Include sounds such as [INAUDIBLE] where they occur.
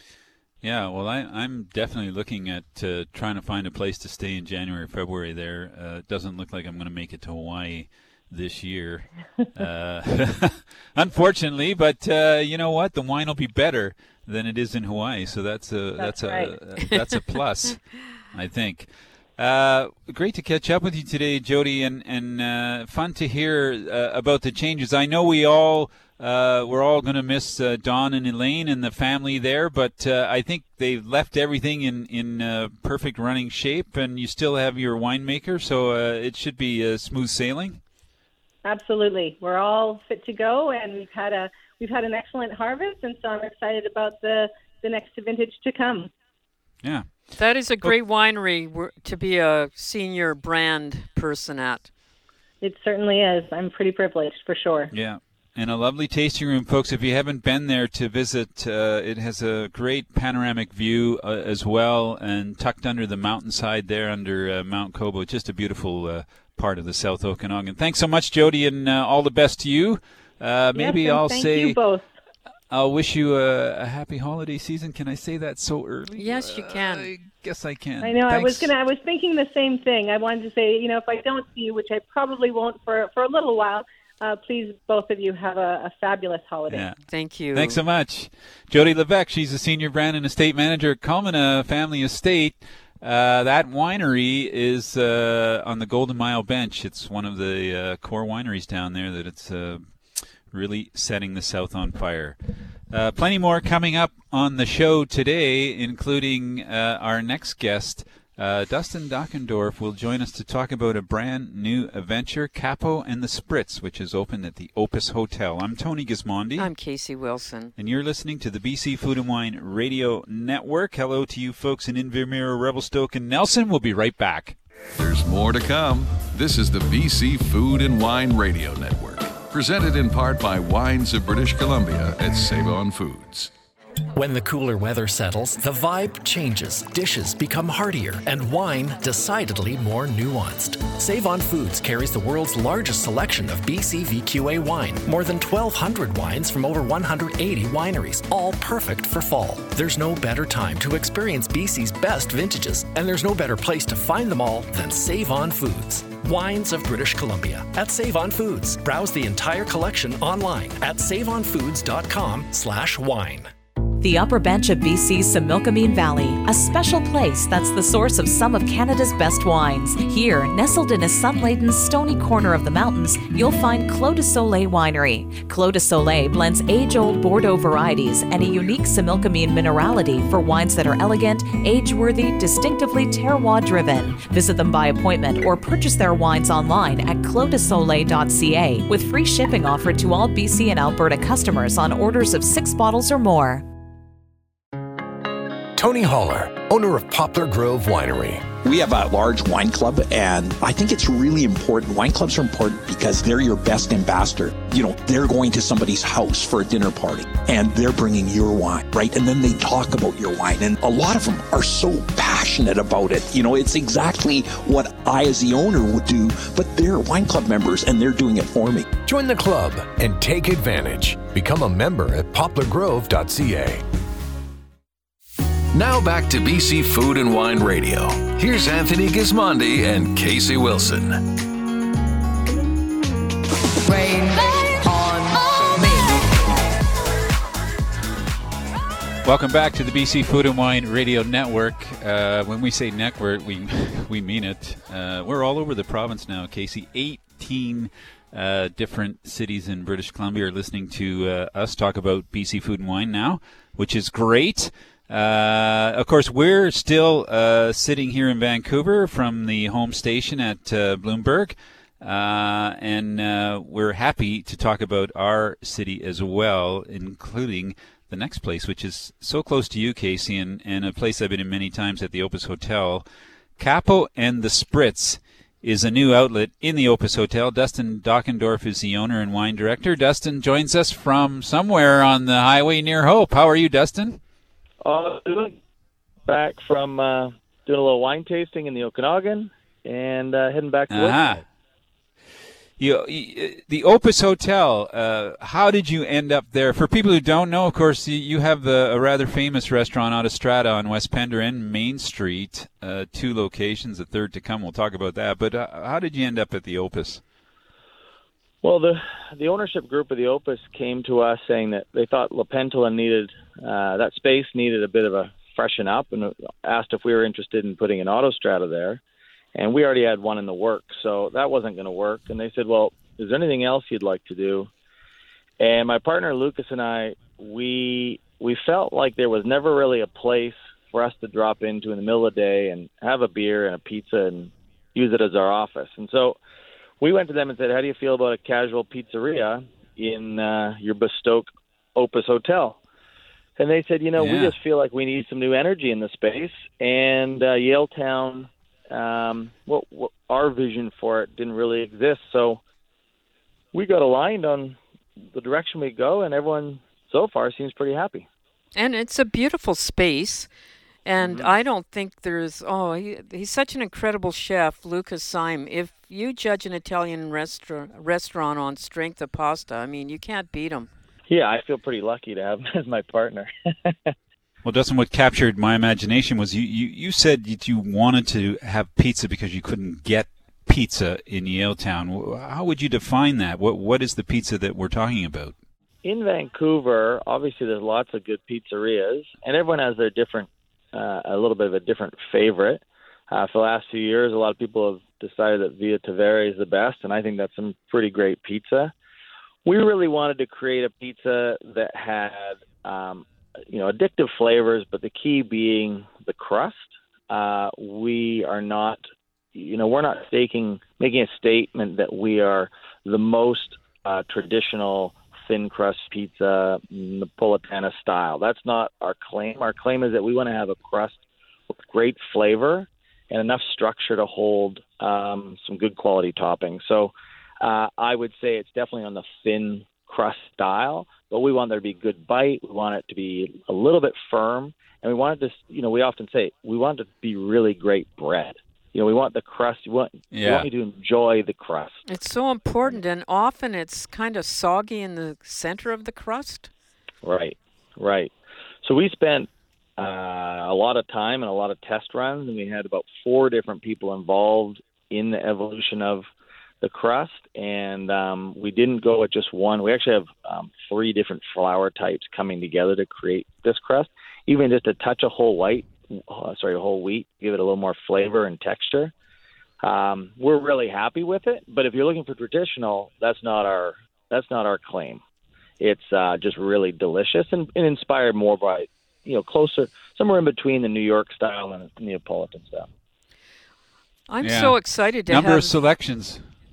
Yeah, well, I, I'm definitely looking at uh, trying to find a place to stay in January, February. There, uh, it doesn't look like I'm going to make it to Hawaii this year, [LAUGHS] uh, [LAUGHS] unfortunately. But uh, you know what? The wine will be better than it is in Hawaii, so that's a that's, That's a that's a [LAUGHS] plus, I think. Uh, great to catch up with you today, Jody, and and uh, fun to hear uh, about the changes. I know we all uh, we're all going to miss uh, Don and Elaine and the family there, but uh, I think they've left everything in in uh, perfect running shape, and you still have your winemaker, so uh, it should be uh, smooth sailing. Absolutely, we're all fit to go, and we've had a we've had an excellent harvest, and so I'm excited about the the next vintage to come. Yeah. That is a great winery to be a senior brand person at. It certainly is. I'm pretty privileged for sure. Yeah. And a lovely tasting room, folks. If you haven't been there to visit, uh, it has a great panoramic view uh, as well, and tucked under the mountainside there under uh, Mount Kobau. Just a beautiful uh, part of the South Okanagan. Thanks so much, Jody, and uh, all the best to you. Uh, maybe Yes, I'll thank say you both. I'll wish you a, a happy holiday season. Can I say that so early? Yes, you can. I guess I can. I know. I was gonna. I was thinking the same thing. I wanted to say, you know, if I don't see you, which I probably won't for for a little while, uh, please both of you have a, a fabulous holiday. Yeah. Thank you. Thanks so much. Jody Levesque, she's a senior brand and estate manager at Culmina Family Estate. Uh, that winery is uh, on the Golden Mile Bench. It's one of the uh, core wineries down there that it's uh, really setting the South on fire. Uh, plenty more coming up on the show today, including uh, our next guest. Uh, Dustin Dockendorf will join us to talk about a brand new adventure, Capo and the Spritz, which is open at the Opus Hotel. I'm Tony Gismondi. I'm Casey Wilson. And you're listening to the BC Food and Wine Radio Network. Hello to you folks in Invermere, Revelstoke, and Nelson. We'll be right back. There's more to come. This is the BC Food and Wine Radio Network, presented in part by Wines of British Columbia at Save On Foods. When the cooler weather settles, the vibe changes, dishes become heartier, and wine decidedly more nuanced. Save on Foods carries the world's largest selection of BC VQA wine, more than 1,200 wines from over 180 wineries, all perfect for fall. There's no better time to experience BC's best vintages, and there's no better place to find them all than Save on Foods. Wines of British Columbia at Save on Foods. Browse the entire collection online at saveonfoods.com/wine. The upper bench of BC's Similkameen Valley, a special place that's the source of some of Canada's best wines. Here, nestled in a sun-laden stony corner of the mountains, you'll find Clos de Soleil Winery. Clos de Soleil blends age-old Bordeaux varieties and a unique Similkameen minerality for wines that are elegant, age-worthy, distinctively terroir-driven. Visit them by appointment or purchase their wines online at closdesoleil.ca with free shipping offered to all BC and Alberta customers on orders of six bottles or more. Tony Holler, owner of Poplar Grove Winery. We have a large wine club, and I think it's really important. Wine clubs are important because they're your best ambassador. You know, they're going to somebody's house for a dinner party and they're bringing your wine, right? And then they talk about your wine. And a lot of them are so passionate about it. You know, it's exactly what I, as the owner, would do, but they're wine club members and they're doing it for me. Join the club and take advantage. Become a member at poplargrove.ca. Now back to BC Food and Wine Radio. Here's Anthony Gismondi and Casey Wilson. Rain on me. Welcome back to the BC Food and Wine Radio Network. Uh, when we say network, we [LAUGHS] we mean it. Uh, we're all over the province now, Casey. 18 uh, different cities in British Columbia are listening to uh, us talk about BC Food and Wine now, which is great. Uh, of course, we're still uh, sitting here in Vancouver from the home station at uh, Bloomberg, uh, and uh, we're happy to talk about our city as well, including the next place, which is so close to you, Casey, and, and a place I've been in many times at the Opus Hotel. Capo and the Spritz is a new outlet in the Opus Hotel. Dustin Dockendorf is the owner and wine director. Dustin joins us from somewhere on the highway near Hope. How are you, Dustin? Uh, back from uh, doing a little wine tasting in the Okanagan and uh, heading back to. Ah. You, you, the Opus Hotel. Uh, how did you end up there? For people who don't know, of course, you, you have the, a rather famous restaurant, Autostrada, on West Pender and Main Street. Uh, two locations, a third to come. We'll talk about that. But uh, how did you end up at the Opus? Well, the the ownership group of the Opus came to us saying that they thought La Pentola needed uh, that space needed a bit of a freshen up, and asked if we were interested in putting an autostrada there. And we already had one in the works, so that wasn't going to work. And they said, "Well, is there anything else you'd like to do?" And my partner Lucas and I, we we felt like there was never really a place for us to drop into in the middle of the day and have a beer and a pizza and use it as our office. And so we went to them and said, "How do you feel about a casual pizzeria in uh, your bespoke Opus Hotel?" And they said, "You know, we just feel like we need some new energy in the space." And uh, Yaletown, um, what, what our vision for it didn't really exist, so we got aligned on the direction we go, and everyone so far seems pretty happy. And it's a beautiful space. And Mm-hmm. I don't think there's, oh, he, he's such an incredible chef, Lucais Syme. If you judge an Italian restaurant restaurant on strength of pasta, I mean, you can't beat him. Yeah, I feel pretty lucky to have him [LAUGHS] as my partner. Well, Dustin, what captured my imagination was you, you, you said that you wanted to have pizza because you couldn't get pizza in Yaletown. How would you define that? What What is the pizza that we're talking about? in Vancouver, obviously there's lots of good pizzerias, and everyone has their different, uh, a little bit of a different favorite. Uh, for the last few years, a lot of people have decided that Via Tevere is the best, and I think that's some pretty great pizza. We really wanted to create a pizza that had, um, you know, addictive flavors, but the key being the crust. Uh, we are not, you know, we're not staking, making a statement that we are the most uh, traditional thin crust pizza, Napolitana style. That's not our claim. Our claim is that we want to have a crust with great flavor and enough structure to hold um, some good quality toppings. So uh, I would say it's definitely on the thin crust style, but we want there to be good bite. We want it to be a little bit firm, and we want it to, you know, we often say we want it to be really great bread. You know, we want the crust. We want, we want you to enjoy the crust. It's so important, and often it's kind of soggy in the center of the crust. Right, right. So we spent uh, a lot of time and a lot of test runs, and we had about four different people involved in the evolution of the crust. And um, we didn't go with just one. We actually have um, three different flour types coming together to create this crust. Even just a touch of whole white, uh, sorry, a whole wheat, give it a little more flavor and texture. Um, we're really happy with it. But if you're looking for traditional, that's not our that's not our claim it's uh, just really delicious and, and inspired more by you know closer somewhere in between the New York style and the Neapolitan style. I'm Yeah. so excited to Number have. of selections.